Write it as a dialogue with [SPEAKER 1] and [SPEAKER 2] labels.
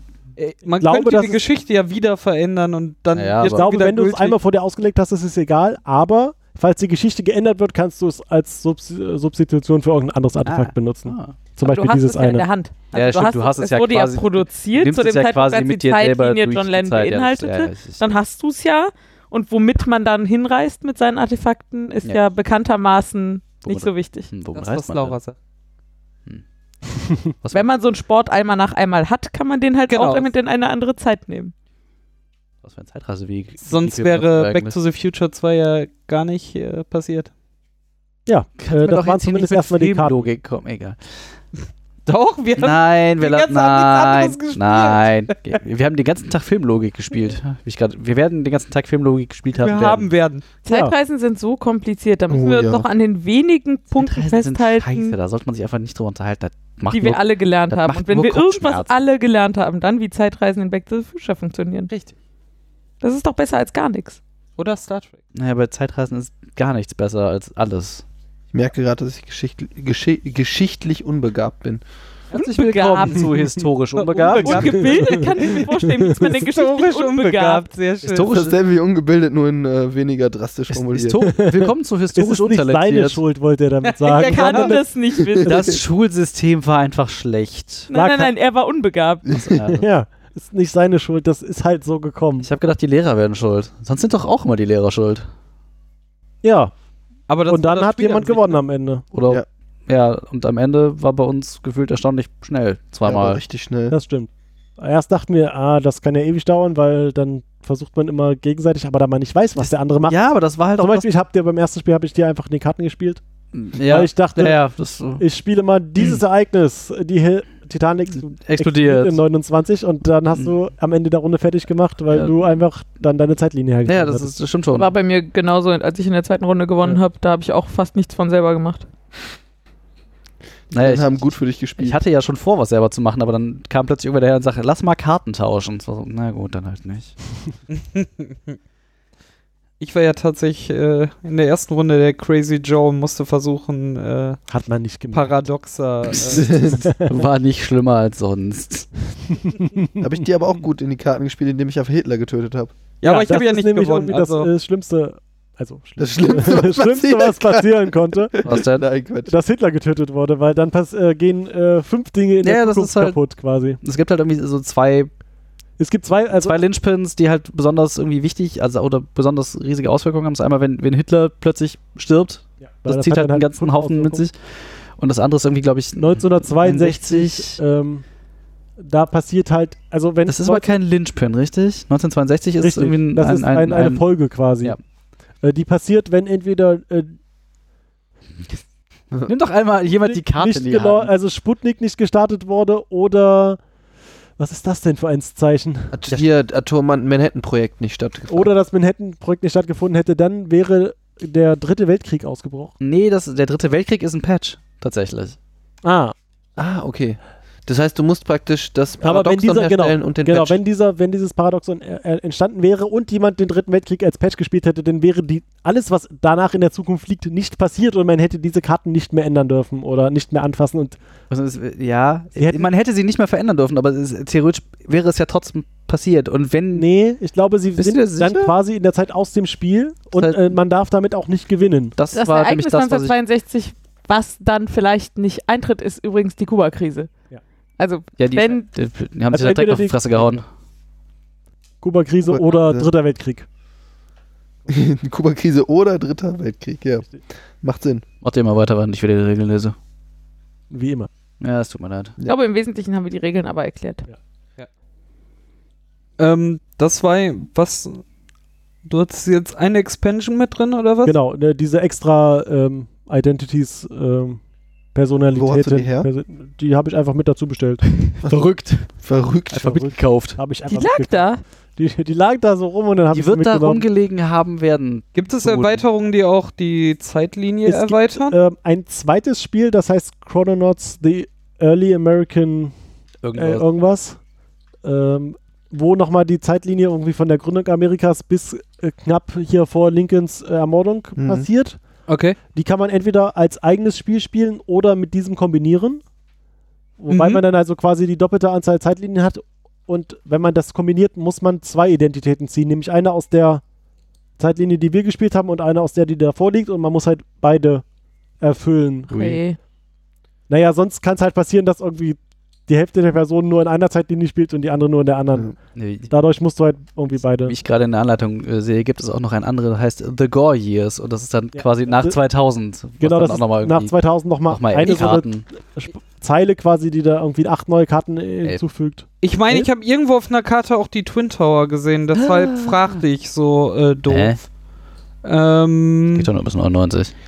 [SPEAKER 1] Ey, äh, Man
[SPEAKER 2] glaube,
[SPEAKER 1] könnte
[SPEAKER 2] das
[SPEAKER 1] die
[SPEAKER 2] ist-
[SPEAKER 1] Geschichte ja wieder verändern und dann
[SPEAKER 3] Naja,
[SPEAKER 2] ich
[SPEAKER 3] aber-
[SPEAKER 2] glaube,
[SPEAKER 1] wieder
[SPEAKER 2] wenn du es
[SPEAKER 1] gültig.
[SPEAKER 2] einmal vor dir ausgelegt hast, ist es egal. Aber falls die Geschichte geändert wird, kannst du es als Subs äh, Substitution für irgendein anderes Artefakt
[SPEAKER 3] Ah.
[SPEAKER 2] benutzen.
[SPEAKER 3] Ah.
[SPEAKER 2] Zum
[SPEAKER 4] Aber
[SPEAKER 2] Beispiel
[SPEAKER 4] du hast
[SPEAKER 2] dieses
[SPEAKER 4] es ja in
[SPEAKER 2] eine.
[SPEAKER 4] der Hand. Also
[SPEAKER 3] Ja, stimmt, du hast es ja
[SPEAKER 4] wurde
[SPEAKER 3] quasi-
[SPEAKER 4] ja
[SPEAKER 3] Du
[SPEAKER 4] produziert
[SPEAKER 3] nimmst
[SPEAKER 4] zu dem
[SPEAKER 3] es ja
[SPEAKER 4] Zeitpunkt,
[SPEAKER 3] quasi
[SPEAKER 4] als die
[SPEAKER 3] mit dir selber
[SPEAKER 4] Zeitlinie
[SPEAKER 3] durch
[SPEAKER 4] John
[SPEAKER 3] die
[SPEAKER 4] Lennon
[SPEAKER 3] Zeit. Ja, das-
[SPEAKER 4] beinhaltete.
[SPEAKER 3] ja, das ist-
[SPEAKER 4] Dann hast du es ja. Und womit man dann hinreist mit seinen Artefakten, ist
[SPEAKER 3] Ja.
[SPEAKER 4] ja, bekanntermaßen
[SPEAKER 3] Womit-
[SPEAKER 4] nicht so wichtig.
[SPEAKER 3] Hm, worum
[SPEAKER 1] Das,
[SPEAKER 3] reist
[SPEAKER 1] was
[SPEAKER 3] man
[SPEAKER 1] Laura sagt.
[SPEAKER 3] Was
[SPEAKER 4] Wenn man so einen Sport einmal nach einmal hat, kann man den halt
[SPEAKER 1] Genau.
[SPEAKER 4] auch damit in eine andere Zeit nehmen.
[SPEAKER 3] denn? Was für ein Zeitreiseweg.
[SPEAKER 1] Sonst
[SPEAKER 3] Wie viel man
[SPEAKER 1] wäre
[SPEAKER 3] verbergen
[SPEAKER 1] Back
[SPEAKER 3] müsste.
[SPEAKER 1] to the Future 2 ja gar nicht äh, passiert.
[SPEAKER 2] Ja, äh, das waren zumindest erstmal die Karten.
[SPEAKER 3] Logik, komm, egal.
[SPEAKER 1] Doch, wir haben
[SPEAKER 3] Nein, wir
[SPEAKER 1] die
[SPEAKER 3] lassen.
[SPEAKER 1] ganze Zeit
[SPEAKER 3] Nein,
[SPEAKER 1] nichts anderes
[SPEAKER 3] nein. Wir haben den ganzen Tag Filmlogik gespielt. Hab Ich grad, wir werden den ganzen Tag Filmlogik gespielt haben.
[SPEAKER 1] wir
[SPEAKER 3] werden.
[SPEAKER 1] haben werden.
[SPEAKER 4] Zeitreisen sind so kompliziert, da müssen
[SPEAKER 5] Oh,
[SPEAKER 4] wir uns
[SPEAKER 5] ja.
[SPEAKER 4] noch an den wenigen Punkten
[SPEAKER 3] Zeitreisen sind Scheiße,
[SPEAKER 4] festhalten,
[SPEAKER 3] da sollte man sich einfach nicht drüber unterhalten. Das macht
[SPEAKER 4] die
[SPEAKER 3] nur
[SPEAKER 4] wir alle gelernt
[SPEAKER 3] das
[SPEAKER 4] haben.
[SPEAKER 3] macht
[SPEAKER 4] Und wenn
[SPEAKER 3] nur
[SPEAKER 4] wir irgendwas
[SPEAKER 3] Kopfschmerzen.
[SPEAKER 4] alle gelernt haben, dann wie Zeitreisen in Back to the Future funktionieren.
[SPEAKER 1] Richtig.
[SPEAKER 4] Das ist doch besser als gar nichts.
[SPEAKER 1] Oder Star Trek.
[SPEAKER 3] Naja, bei Zeitreisen ist gar nichts besser als alles.
[SPEAKER 5] Ich merke gerade, dass ich geschicht, geschi geschichtlich unbegabt bin.
[SPEAKER 3] Herzlich
[SPEAKER 4] willkommen
[SPEAKER 3] zu historisch
[SPEAKER 1] unbegabt.
[SPEAKER 4] Und gebildet kann ich mir vorstellen, ist man denn geschichtlich unbegabt.
[SPEAKER 1] sehr schön.
[SPEAKER 5] Das ist
[SPEAKER 3] Historisch,
[SPEAKER 5] dasselbe wie ungebildet, nur in äh, weniger drastisch formuliert.
[SPEAKER 3] histor willkommen zu
[SPEAKER 2] Es ist
[SPEAKER 3] historisch
[SPEAKER 2] nicht seine
[SPEAKER 3] untalentiert.
[SPEAKER 2] Schuld, wollte er damit sagen.
[SPEAKER 4] Er kann
[SPEAKER 2] sondern-
[SPEAKER 4] das nicht wissen.
[SPEAKER 3] Das Schulsystem war einfach schlecht.
[SPEAKER 4] Nein, nein, nein, er war unbegabt.
[SPEAKER 3] Achso, ja.
[SPEAKER 2] ja, ist nicht seine Schuld, das ist halt so gekommen.
[SPEAKER 3] Ich habe gedacht, die Lehrer werden schuld. Sonst sind doch auch immer die Lehrer schuld.
[SPEAKER 2] Ja,
[SPEAKER 1] Aber das
[SPEAKER 2] und
[SPEAKER 1] war
[SPEAKER 2] dann
[SPEAKER 1] das
[SPEAKER 2] hat
[SPEAKER 1] Spiel
[SPEAKER 2] jemand
[SPEAKER 1] an sich. ne?
[SPEAKER 2] gewonnen am Ende.
[SPEAKER 3] Oder ja. und am Ende war bei uns gefühlt erstaunlich schnell.
[SPEAKER 5] Ja, aber
[SPEAKER 3] Zweimal.
[SPEAKER 5] richtig schnell.
[SPEAKER 2] Das stimmt. Erst dachten wir, ah, das kann ja ewig dauern, weil dann versucht man immer gegenseitig, aber da man nicht weiß, was der andere macht.
[SPEAKER 3] aber das war halt
[SPEAKER 2] Zum Beispiel, ich hab dir beim ersten Spiel habe ich dir einfach in die Karten gespielt,
[SPEAKER 3] das, ja,
[SPEAKER 2] weil ich dachte,
[SPEAKER 3] ja, ja, das äh,
[SPEAKER 2] ich spiele mal dieses Ereignis, die Hi- Titanic
[SPEAKER 3] explodiert. Hm.
[SPEAKER 2] in 29 und dann hast du am Ende der Runde fertig gemacht, weil
[SPEAKER 3] Ja.
[SPEAKER 2] du einfach dann deine Zeitlinie hergestellt
[SPEAKER 3] Ja, das,
[SPEAKER 2] hast.
[SPEAKER 3] ist, das stimmt schon.
[SPEAKER 4] War bei mir genauso, als ich in der zweiten Runde gewonnen
[SPEAKER 2] Ja.
[SPEAKER 4] habe, da habe ich auch fast nichts von selber gemacht.
[SPEAKER 3] Naja,
[SPEAKER 5] Die haben
[SPEAKER 3] ich,
[SPEAKER 5] gut für dich gespielt.
[SPEAKER 3] ich hatte ja schon vor, was selber zu machen, aber dann kam plötzlich irgendwer daher und sagte, lass mal Karten tauschen. Und so, na gut, dann halt nicht.
[SPEAKER 1] Ich war ja tatsächlich äh, in der ersten Runde der Crazy Joe und musste versuchen, äh,
[SPEAKER 2] Hat man nicht gemacht.
[SPEAKER 1] paradoxer. Äh,
[SPEAKER 3] War nicht schlimmer als sonst.
[SPEAKER 5] habe ich die aber auch gut in die Karten gespielt, indem ich auf Hitler getötet habe.
[SPEAKER 1] Ja, aber ich
[SPEAKER 2] das
[SPEAKER 1] habe ja
[SPEAKER 2] ist
[SPEAKER 1] nicht
[SPEAKER 2] nämlich
[SPEAKER 1] gewonnen.
[SPEAKER 2] irgendwie Das
[SPEAKER 1] Also,
[SPEAKER 2] äh, Schlimmste, also
[SPEAKER 5] Das Schlimmste, was
[SPEAKER 2] Schlimmste, was passieren konnte,
[SPEAKER 3] Was denn?
[SPEAKER 5] Nein, Quatsch.
[SPEAKER 2] dass Hitler getötet wurde, weil dann pass, äh, gehen äh, fünf Dinge in
[SPEAKER 3] Ja,
[SPEAKER 2] der
[SPEAKER 3] das
[SPEAKER 2] Zukunft
[SPEAKER 3] ist halt-
[SPEAKER 2] kaputt quasi.
[SPEAKER 3] Es gibt halt irgendwie so zwei
[SPEAKER 2] Es gibt zwei, also
[SPEAKER 3] zwei Lynchpins, die halt besonders irgendwie wichtig, also oder besonders riesige Auswirkungen haben. Das ist einmal, wenn, wenn Hitler plötzlich stirbt,
[SPEAKER 2] ja, weil
[SPEAKER 3] das,
[SPEAKER 2] das
[SPEAKER 3] zieht
[SPEAKER 2] hat
[SPEAKER 3] halt
[SPEAKER 2] dann
[SPEAKER 3] einen ganzen Haufen mit sich. Und das andere ist irgendwie, glaube ich,
[SPEAKER 2] 1962,
[SPEAKER 3] 61.
[SPEAKER 2] ähm, da passiert halt, also wenn
[SPEAKER 3] das ist aber kein Lynchpin, richtig? 1962 ist
[SPEAKER 2] Richtig,
[SPEAKER 3] irgendwie ein,
[SPEAKER 2] das ist ein, eine Folge quasi.
[SPEAKER 3] Ja.
[SPEAKER 2] Äh, die passiert, wenn entweder äh,
[SPEAKER 3] Nimm doch einmal jemand die
[SPEAKER 2] Sputnik
[SPEAKER 3] Karte
[SPEAKER 2] nicht
[SPEAKER 3] in die
[SPEAKER 2] genau,
[SPEAKER 3] Hand.
[SPEAKER 2] also Sputnik nicht gestartet wurde oder was ist das denn für ein Zeichen?
[SPEAKER 5] Hat hier Atom-Manhattan-Projekt nicht stattgefunden.
[SPEAKER 2] Oder das Manhattan-Projekt nicht stattgefunden hätte, dann wäre der dritte Weltkrieg ausgebrochen.
[SPEAKER 3] Nee, das, der dritte Weltkrieg ist ein Patch, tatsächlich.
[SPEAKER 2] Ah,
[SPEAKER 5] Ah, okay. Das heißt, du musst praktisch das
[SPEAKER 2] aber wenn
[SPEAKER 5] Paradoxon
[SPEAKER 2] dieser,
[SPEAKER 5] herstellen
[SPEAKER 2] genau,
[SPEAKER 5] und den
[SPEAKER 2] genau
[SPEAKER 5] Patch.
[SPEAKER 2] wenn, dieser, wenn dieses Paradoxon äh, entstanden wäre und jemand den dritten Weltkrieg als Patch gespielt hätte, dann wäre die, alles, was danach in der Zukunft liegt, nicht passiert und man hätte diese Karten nicht mehr ändern dürfen oder nicht mehr anfassen und
[SPEAKER 3] Also es, ja,
[SPEAKER 2] Sie hätten-
[SPEAKER 3] man hätte sie nicht mehr verändern dürfen, aber es, theoretisch wäre es ja trotzdem passiert. Und wenn
[SPEAKER 2] Nee, ich glaube, sie
[SPEAKER 3] Bist
[SPEAKER 2] sind
[SPEAKER 3] du dir
[SPEAKER 2] dann
[SPEAKER 3] sicher?
[SPEAKER 2] quasi in der Zeit aus dem Spiel und
[SPEAKER 3] heißt-
[SPEAKER 2] äh, man darf damit auch nicht gewinnen.
[SPEAKER 3] das,
[SPEAKER 4] Das
[SPEAKER 3] war nämlich
[SPEAKER 4] Ereignis
[SPEAKER 3] das, was ich
[SPEAKER 4] 1962, was dann vielleicht nicht eintritt, ist übrigens die Kuba-Krise.
[SPEAKER 2] Ja.
[SPEAKER 4] Also,
[SPEAKER 3] Ja, die,
[SPEAKER 4] Wenn-
[SPEAKER 3] die, die haben
[SPEAKER 2] Also
[SPEAKER 3] sich da direkt
[SPEAKER 2] entweder
[SPEAKER 3] auf die
[SPEAKER 2] die-
[SPEAKER 3] Fresse gehauen.
[SPEAKER 2] Kuba-Krise
[SPEAKER 5] Gut,
[SPEAKER 2] oder
[SPEAKER 5] ja.
[SPEAKER 2] Dritter Weltkrieg.
[SPEAKER 5] Kuba-Krise oder Dritter Weltkrieg, ja. Macht Sinn.
[SPEAKER 3] Macht ihr mal weiter, während ich wieder die Regeln lese.
[SPEAKER 2] Wie immer.
[SPEAKER 3] Ja, es tut mir leid.
[SPEAKER 4] ich glaube, im Wesentlichen haben wir die Regeln aber erklärt.
[SPEAKER 1] ähm, das war, was, du hattest jetzt eine Expansion mit drin, oder was?
[SPEAKER 2] Genau, ne, diese extra ähm, Identities, ähm, Personalitäten.
[SPEAKER 5] Wo hast du die her?
[SPEAKER 2] Perso- die habe ich einfach mit dazu bestellt.
[SPEAKER 3] Verrückt.
[SPEAKER 5] Verrückt.
[SPEAKER 3] Einfach mitgekauft.
[SPEAKER 2] Habe ich
[SPEAKER 4] Die
[SPEAKER 2] einfach
[SPEAKER 4] lag
[SPEAKER 2] mitge-
[SPEAKER 4] da.
[SPEAKER 2] Die, die lag da so rum und dann habe
[SPEAKER 3] Die
[SPEAKER 2] ich sie
[SPEAKER 3] wird da
[SPEAKER 2] mitgenommen.
[SPEAKER 3] rumgelegen haben werden.
[SPEAKER 1] Gibt es
[SPEAKER 3] Vermuten.
[SPEAKER 1] Erweiterungen, die auch die Zeitlinie
[SPEAKER 2] Es gibt,
[SPEAKER 1] erweitern?
[SPEAKER 2] ähm, ein zweites Spiel, das heißt Chrononauts The Early American äh,
[SPEAKER 3] Irgendwas.
[SPEAKER 2] irgendwas, ähm, wo nochmal die Zeitlinie irgendwie von der Gründung Amerikas bis äh, knapp hier vor Lincolns äh, Ermordung
[SPEAKER 5] Mhm.
[SPEAKER 2] passiert.
[SPEAKER 1] okay.
[SPEAKER 2] Die kann man entweder als eigenes Spiel spielen oder mit diesem kombinieren. Wobei
[SPEAKER 1] Mhm.
[SPEAKER 2] man dann also quasi die doppelte Anzahl Zeitlinien hat. Und wenn man das kombiniert, muss man zwei Identitäten ziehen. Nämlich eine aus der Zeitlinie, die wir gespielt haben und eine aus der, die davor liegt. Und man muss halt beide erfüllen.
[SPEAKER 4] Okay.
[SPEAKER 2] Naja, sonst kann es halt passieren, dass irgendwie die Hälfte der Personen nur in einer Zeitlinie spielt und die andere nur in der anderen.
[SPEAKER 3] Nee, wie
[SPEAKER 2] Dadurch musst du halt irgendwie beide.
[SPEAKER 3] ich gerade in der Anleitung äh, sehe, gibt es auch noch ein anderes, das heißt The Gore Years. Und das ist dann
[SPEAKER 2] Ja,
[SPEAKER 3] quasi nach
[SPEAKER 2] das-
[SPEAKER 3] 2000. was
[SPEAKER 2] Genau,
[SPEAKER 3] dann
[SPEAKER 2] das
[SPEAKER 3] auch
[SPEAKER 2] ist
[SPEAKER 3] nochmal
[SPEAKER 2] nach 2000 nochmal
[SPEAKER 3] nochmal
[SPEAKER 2] eine so eine
[SPEAKER 3] Karten.
[SPEAKER 2] Zeile quasi, die da irgendwie acht neue Karten äh, hinzufügt.
[SPEAKER 1] Ich meine,
[SPEAKER 2] Elf?
[SPEAKER 1] ich habe irgendwo auf einer Karte auch die Twin Tower gesehen, deshalb
[SPEAKER 2] Ah.
[SPEAKER 1] fragte ich so äh, doof.
[SPEAKER 3] Hä?
[SPEAKER 1] Ähm,
[SPEAKER 3] Geht doch nur bis 99.